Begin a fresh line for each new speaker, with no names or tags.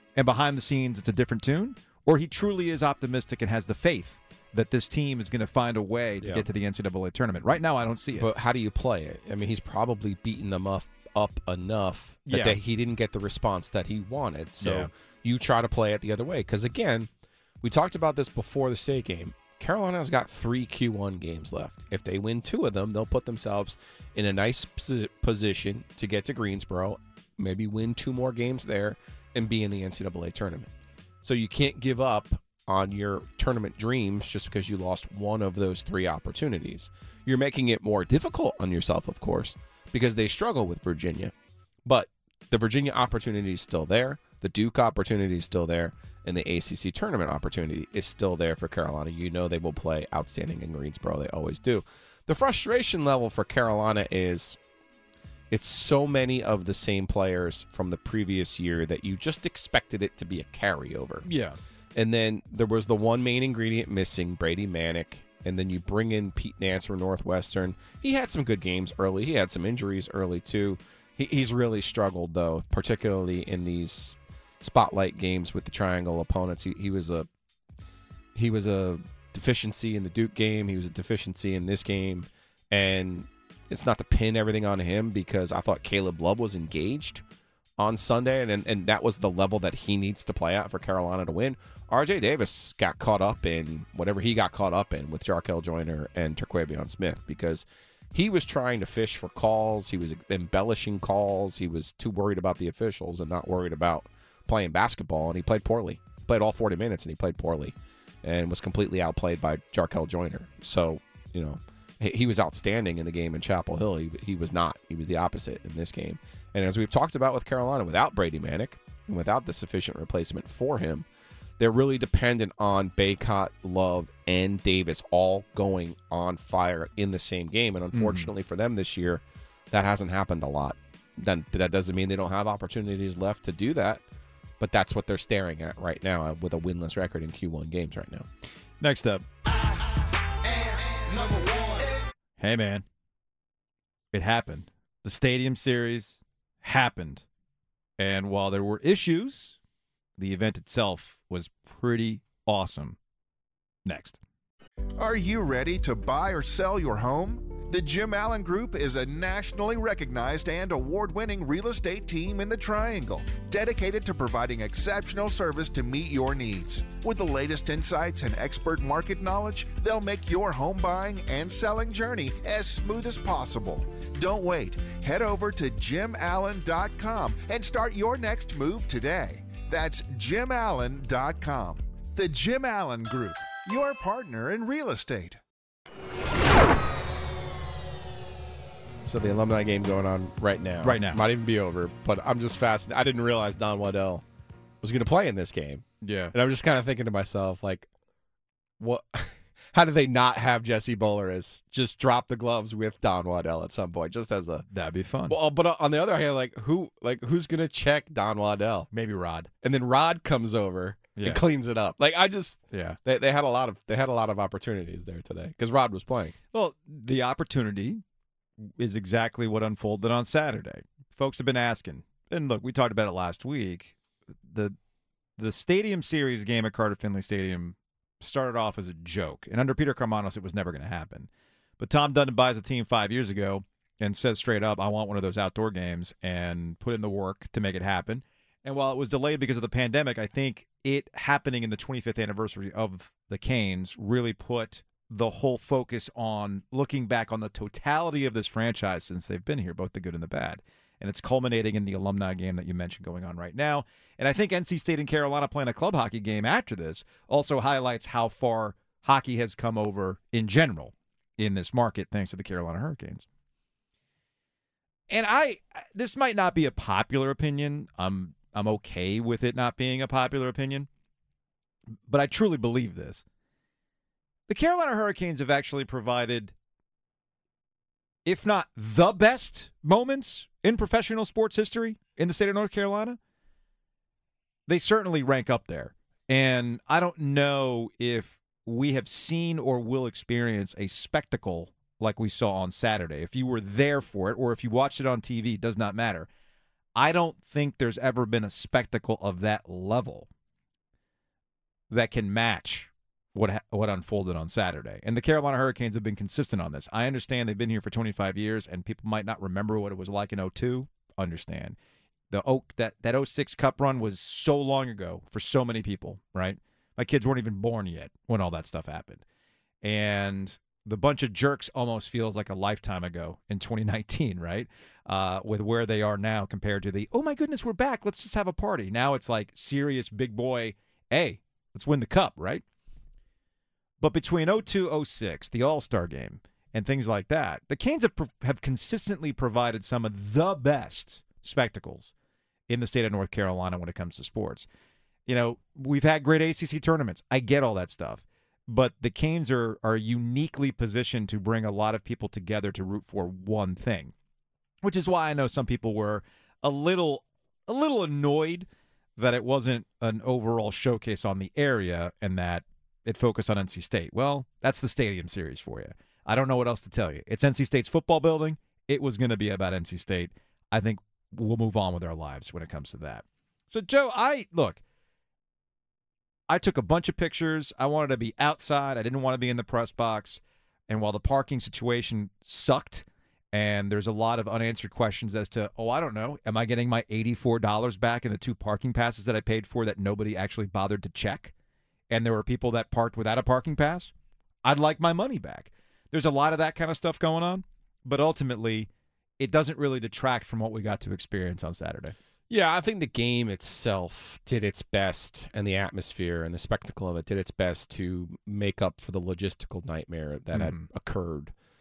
and behind the scenes it's a different tune, or he truly is optimistic and has the faith that this team is going to find a way to
Yeah.
get to the NCAA tournament. Right now, I don't see it.
But how do you play it? I mean, he's probably beaten them up up enough that
Yeah.
they, he didn't get the response that he wanted. So
Yeah.
you try to play it the other way. Because again, we talked about this before the state game. Carolina's got three Q1 games left. If they win two of them, they'll put themselves in a nice position to get to Greensboro, maybe win two more games there, and be in the NCAA tournament. So you can't give up on your tournament dreams just because you lost one of those three opportunities. You're making it more difficult on yourself, of course, because they struggle with Virginia. But the Virginia opportunity is still there, the Duke opportunity is still there, and the ACC tournament opportunity is still there for Carolina. You know they will play outstanding in Greensboro. They always do. The frustration level for Carolina is it's so many of the same players from the previous year that you just expected it to be a carryover.
Yeah.
And then there was the one main ingredient missing, Brady Manek. And then you bring in Pete Nance from Northwestern. He had some good games early. He had some injuries early too. He, he's really struggled though, particularly in these spotlight games with the triangle opponents. He, he was a he was a deficiency in the Duke game. He was a deficiency in this game, and it's not to pin everything on him because I thought Caleb Love was engaged on Sunday, and, and that was the level that he needs to play at for Carolina to win. RJ Davis got caught up in whatever he got caught up in with Jarkel Joiner and Terquavion Smith because he was trying to fish for calls. He was embellishing calls. He was too worried about the officials and not worried about playing basketball, and he played poorly. Played all 40 minutes, and he played poorly and was completely outplayed by Jarkel Joiner. So, you know, he, he was outstanding in the game in Chapel Hill. He, he was not. He was the opposite in this game. And as we've talked about with Carolina, without Brady Manek and without the sufficient replacement for him, they're really dependent on Bacot, Love, and Davis all going on fire in the same game. And unfortunately for them this year, that hasn't happened a lot. Then that doesn't mean they don't have opportunities left to do that, but that's what they're staring at right now uh, with a winless record in Q1 games right now.
Next up. Hey, man. It happened. The Stadium Series happened. And while there were issues, the event itself was pretty awesome. Next.
Are you ready to buy or sell your home? The Jim Allen Group is a nationally recognized and award winning real estate team in the Triangle, dedicated to providing exceptional service to meet your needs. With the latest insights and expert market knowledge, they'll make your home buying and selling journey as smooth as possible. Don't wait. Head over to jimallen.com and start your next move today. That's jimallen.com. The Jim Allen Group, your partner in real estate.
So the alumni game going on right now.
Right now.
Might even be over, but I'm just fascinated. I didn't realize Don Waddell was going to play in this game.
Yeah.
And I'm just kind of thinking to myself, like, what? How did they not have Jesse Boulerice just drop the gloves with Don Waddell at some point, just as a
That'd be fun.
well? But on the other hand, like who, like who's gonna check Don Waddell?
Maybe Rod.
And then Rod comes over
Yeah.
and cleans it up. Like I just,
Yeah.
they, they had a lot of they had a lot of opportunities there today because Rod was playing.
Well, the opportunity is exactly what unfolded on Saturday. Folks have been asking, and look, we talked about it last week. The the Stadium Series game at Carter Finley Stadium started off as a joke, and under Peter Karmanos, it was never going to happen. But Tom Dundon buys a team five years ago and says straight up, "I want one of those outdoor games," and put in the work to make it happen. And while it was delayed because of the pandemic, I think it happening in the 25th anniversary of the Canes really put the whole focus on looking back on the totality of this franchise since they've been here, both the good and the bad. And it's culminating in the alumni game that you mentioned going on right now. And I think NC State and Carolina playing a club hockey game after this also highlights how far hockey has come over in general in this market thanks to the Carolina Hurricanes. And I this might not be a popular opinion. I'm I'm okay with it not being a popular opinion. But I truly believe this. The Carolina Hurricanes have actually provided if not the best moments in professional sports history in the state of North Carolina. They certainly rank up there. And I don't know if we have seen or will experience a spectacle like we saw on Saturday. If you were there for it or if you watched it on TV, it does not matter. I don't think there's ever been a spectacle of that level that can match what ha- what unfolded on Saturday. And the Carolina Hurricanes have been consistent on this. I understand they've been here for 25 years and people might not remember what it was like in 02. Understand. The Oak that that 06 Cup run was so long ago for so many people, right? My kids weren't even born yet when all that stuff happened. And the bunch of jerks almost feels like a lifetime ago in 2019, right? Uh, with where they are now compared to the, oh my goodness, we're back. Let's just have a party. Now it's like serious big boy, hey, let's win the cup, right? But between 02, 06, the All Star game, and things like that, the Canes have, have consistently provided some of the best spectacles in the state of North Carolina when it comes to sports. You know, we've had great ACC tournaments. I get all that stuff. But the Canes are, are uniquely positioned to bring a lot of people together to root for one thing, which is why I know some people were a little a little annoyed that it wasn't an overall showcase on the area and that it focused on NC State. Well, that's the stadium series for you. I don't know what else to tell you. It's NC State's football building. It was going to be about NC State. I think we'll move on with our lives when it comes to that. So, Joe, I look, I took a bunch of pictures. I wanted to be outside. I didn't want to be in the press box. And while the parking situation sucked And there's a lot of unanswered questions as to, oh, I don't know, am I getting my $84 back in the two parking passes that I paid for that nobody actually bothered to check? And there were people that parked without a parking pass? I'd like my money back. There's a lot of that kind of stuff going on, but ultimately, it doesn't really detract from what we got to experience on Saturday.
Yeah, I think the game itself did its best, and the atmosphere and the spectacle of it did its best to make up for the logistical nightmare that had
Mhm.
occurred